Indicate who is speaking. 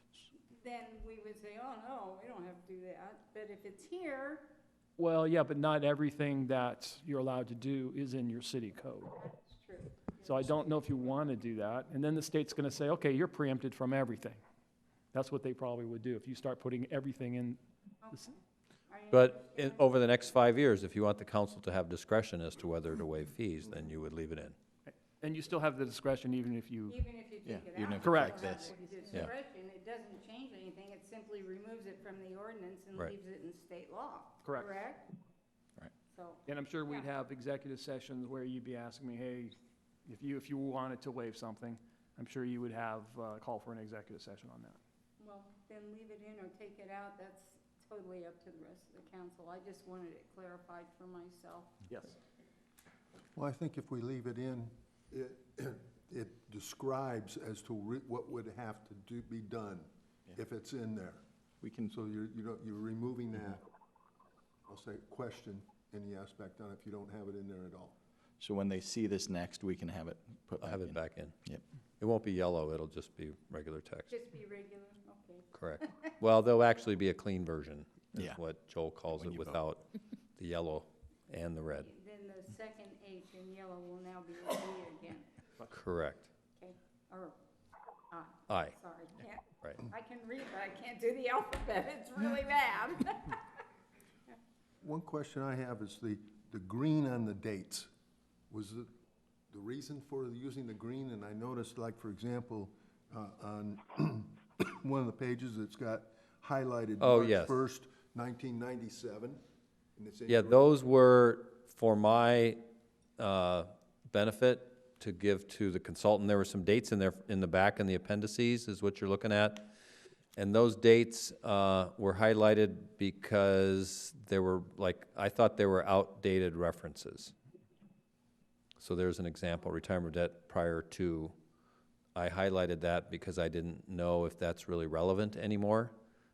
Speaker 1: then we would say, oh, no, we don't have to do that. But if it's here,
Speaker 2: Well, yeah, but not everything that you're allowed to do is in your city code.
Speaker 1: it's true.
Speaker 2: So I don't know if you want to do that. And then the state's going to say, okay, you're preempted from everything. That's what they probably would do if you start putting everything in. the s-
Speaker 1: I-
Speaker 3: But in, over the next five years, if you want the council to have discretion as to whether to waive fees, then you would leave it in.
Speaker 2: And you still have the discretion even if you,
Speaker 1: Even if you
Speaker 4: Yeah,
Speaker 1: take it out.
Speaker 4: even if it's
Speaker 2: Correct.
Speaker 4: like this.
Speaker 1: it's
Speaker 3: Yeah.
Speaker 1: Discretion, it doesn't change anything, it simply removes it from the ordinance and
Speaker 3: Right.
Speaker 1: leaves it in state law.
Speaker 2: Correct.
Speaker 1: Correct?
Speaker 4: Right.
Speaker 1: So,
Speaker 2: and I'm sure we'd have executive sessions where you'd be asking me, hey, if you, if you wanted to waive something, I'm sure you would have a call for an executive session on that.
Speaker 1: well, then leave it in or take it out, that's totally up to the rest of the council. I just wanted it clarified for myself.
Speaker 2: Yes.
Speaker 5: Well, I think if we leave it in, it, it describes as to re- what would have to do, be done if it's in there.
Speaker 4: We can,
Speaker 5: So you're, you don't, you're removing that, I'll say, question, any aspect on it if you don't have it in there at all.
Speaker 4: so when they see this next, we can have it put
Speaker 3: I'll
Speaker 4: back
Speaker 3: Have it
Speaker 4: in.
Speaker 3: back in.
Speaker 4: Yep.
Speaker 3: It won't be yellow, it'll just be regular text.
Speaker 1: Just be regular, okay.
Speaker 3: Correct. Well, there'll actually be a clean version, is
Speaker 4: Yeah.
Speaker 3: what Joel calls
Speaker 4: When
Speaker 3: it,
Speaker 4: you vote.
Speaker 3: without the yellow and the red.
Speaker 1: Then the second H in yellow will now be a D again,
Speaker 3: Correct.
Speaker 1: okay? Or, ah,
Speaker 3: Aye,
Speaker 1: sorry, can't,
Speaker 3: right.
Speaker 1: I can read, but I can't do the alphabet, it's really bad.
Speaker 5: One question I have is the, the green on the dates. Was the, the reason for using the green, and I noticed, like, for example, uh, on one of the pages that's got highlighted
Speaker 3: Oh,
Speaker 5: March
Speaker 3: yes.
Speaker 5: first, nineteen ninety-seven.
Speaker 3: Yeah, those were for my uh, benefit to give to the consultant. There were some dates in there, in the back in the appendices is what you're looking at. And those dates uh, were highlighted because there were, like, I thought they were outdated references. So there's an example, retirement debt prior to. I highlighted that because I didn't know if that's really relevant anymore.